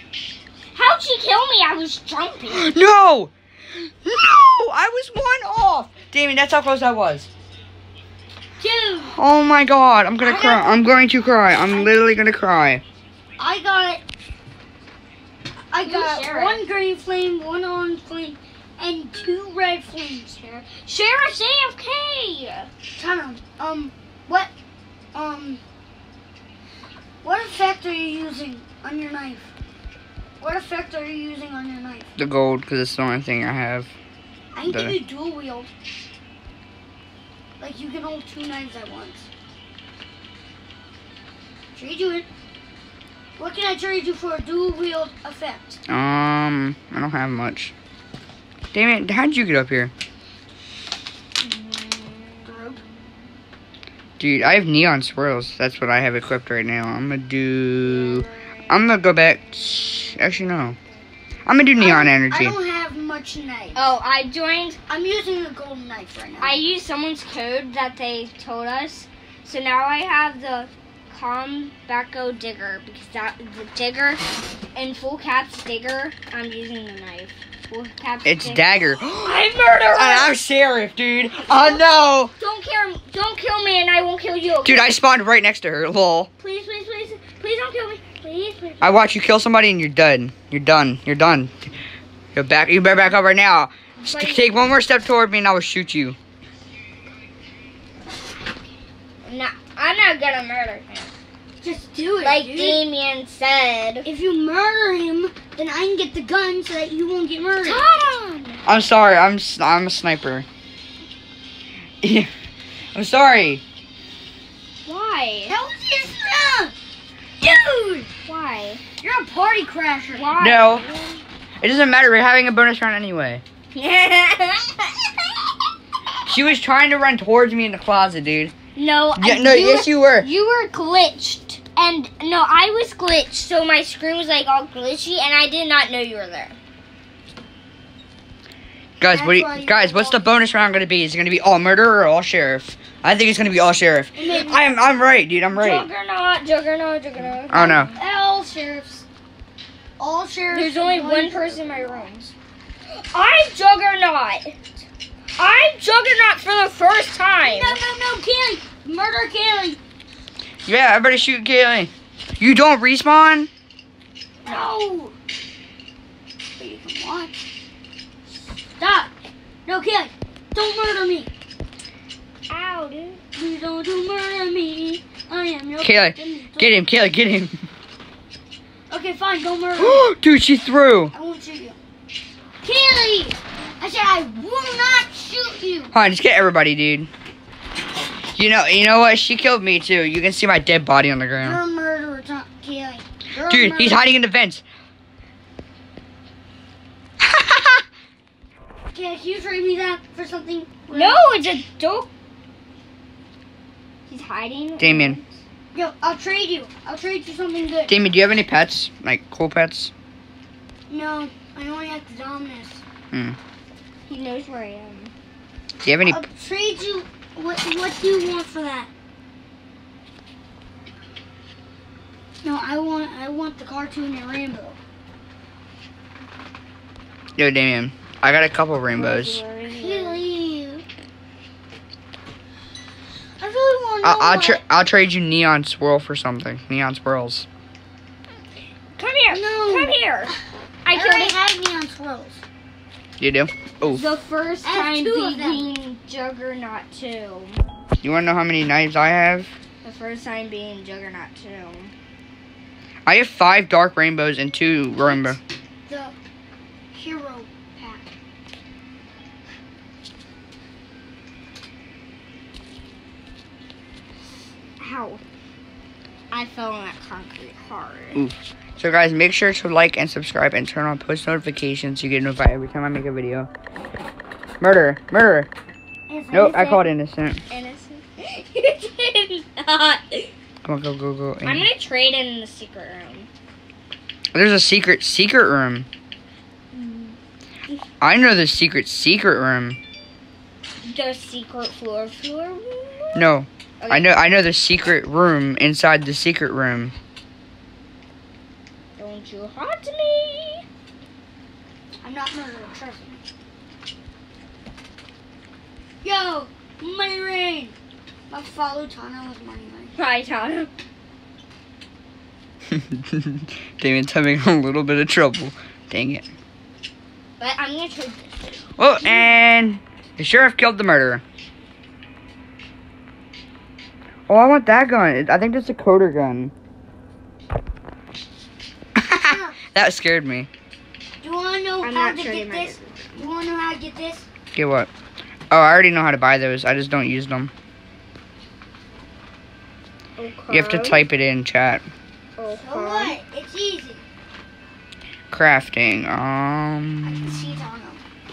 How'd she kill me? I was jumping. No, no, I was one off. Damien, that's how close I was. Dude, Oh my god, I'm gonna I cry. got- I'm going to cry. I'm literally gonna cry. I got, I got Sheriff? one green flame, one orange flame, and two red flames. Here. Sheriff AFK! Tana, um, what, um, what effect are you using on your knife? What effect are you using on your knife? The gold, because it's the only thing I have. I can The- give you dual wield. Like you can hold two knives at once. Trade you it. What can I trade you for a dual wield effect? Um, I don't have much. Damien, how did you get up here? Rope. Dude, I have neon swirls. That's what I have equipped right now. I'm gonna do. I'm gonna go back. Actually, no. I'm gonna do neon I, energy. I don't have much knife. Oh, I joined. I'm using a golden knife right now. I used someone's code that they told us. So now I have the Combaco Digger because that the digger in full caps digger. I'm using the knife. Full. It's digger. dagger. I'm murderer. And I'm sheriff, dude. Oh no, Don't kill, don't kill me, and I won't kill you. dude! I spawned right next to her. Lol. Please, please, please, please don't kill me. Please, please. I watch you kill somebody and you're done. You're done. You're done. You're back. You better back up right now. Just take one more step toward me and I will shoot you. Nah, I'm not gonna murder him. Just do it. Like dude. Damien said. If you murder him, then I can get the gun so that you won't get murdered. Tom! I'm sorry. I'm s- I'm a sniper. Yeah. I'm sorry. Why? That was his stuff! Dude! Why? You're a party crasher. Why? No. It doesn't matter. We're having a bonus round anyway. She was trying to run towards me in the closet, dude. no. Yeah, I- no, you yes, you were. You were glitched. And no, I was glitched, so my screen was like all glitchy, and I did not know you were there. Guys, what That's why you, you guys, what's the bonus round gonna be? Is it gonna be all murder or all sheriff? I think it's gonna be all sheriff. Maybe I'm I'm right, dude. I'm right. Juggernaut, Juggernaut, Juggernaut. Oh no. all sheriffs. All sheriffs. There's only one person in my rooms. I'm Juggernaut. I'm Juggernaut for the first time. No, no, no, Kelly. Murder Kelly. Yeah, everybody shoot Kaylee. You don't respawn? No. But you can watch. Stop. No, Kelly. Don't murder me. Ow, dude. Please don't do murder me. I am your Kaylee, captain. Get him, Kaylee, get him. Okay, fine. Don't murder me. dude, she threw. I won't shoot you. Kelly. I said I will not shoot you. Hold on, just get everybody, dude. You know, you know what? She killed me too. You can see my dead body on the ground. You're ground. a murderer, Tom- Kelly. You're a Dude, he's hiding in the vents. Kelly, can you trade me that for something? No, it's a dope. He's hiding. Damien. Yo, I'll trade you. I'll trade you something good. Damien, do you have any pets? Like cool pets? No, I only have the Dominus. Hmm. He knows where I am. Do you have any? I'll trade you. What What do you want for that? No, I want I want the cartoon and rainbow. Yo, Damien, I got a couple rainbows. Where is he? I really want. I'll, I'll, tra- I'll trade you neon swirl for something. Neon swirls. Come here. No. Come here. I I killed already have neon swirls. You do? Oh, The first time two of them. being Juggernaut 2. you want to know how many knives I have? The first time being Juggernaut 2. I have five dark rainbows and two rainbow. The hero pack. Ow. I fell on that concrete hard. Ooh. So guys, make sure to like and subscribe and turn on post notifications so you get notified every time I make a video. Murder, murder. Nope, I called innocent. Innocent. you did not. Come on, go, go, go. I'm gonna trade in the secret room. There's a secret, secret room. Mm. I know the secret, secret room. The secret floor floor room? No, Okay. I know, I know the secret room inside the secret room. Don't you hurt me. I'm not murdering, trust me. Yo, money rain. I follow Tana with money rain. Hi, Tana. Damien's having a little bit of trouble. Dang it. But I'm gonna trade this. Oh, and the sheriff killed the murderer. Oh, I want that gun. I think that's a coder gun. That scared me. Do you want to know I'm how to trading get my this? You want to know how to get this? Get what? Oh, I already know how to buy those. I just don't use them. Okay. You have to type it in chat. Okay. So what? It's easy. Crafting. Um. I can see Um. Tana.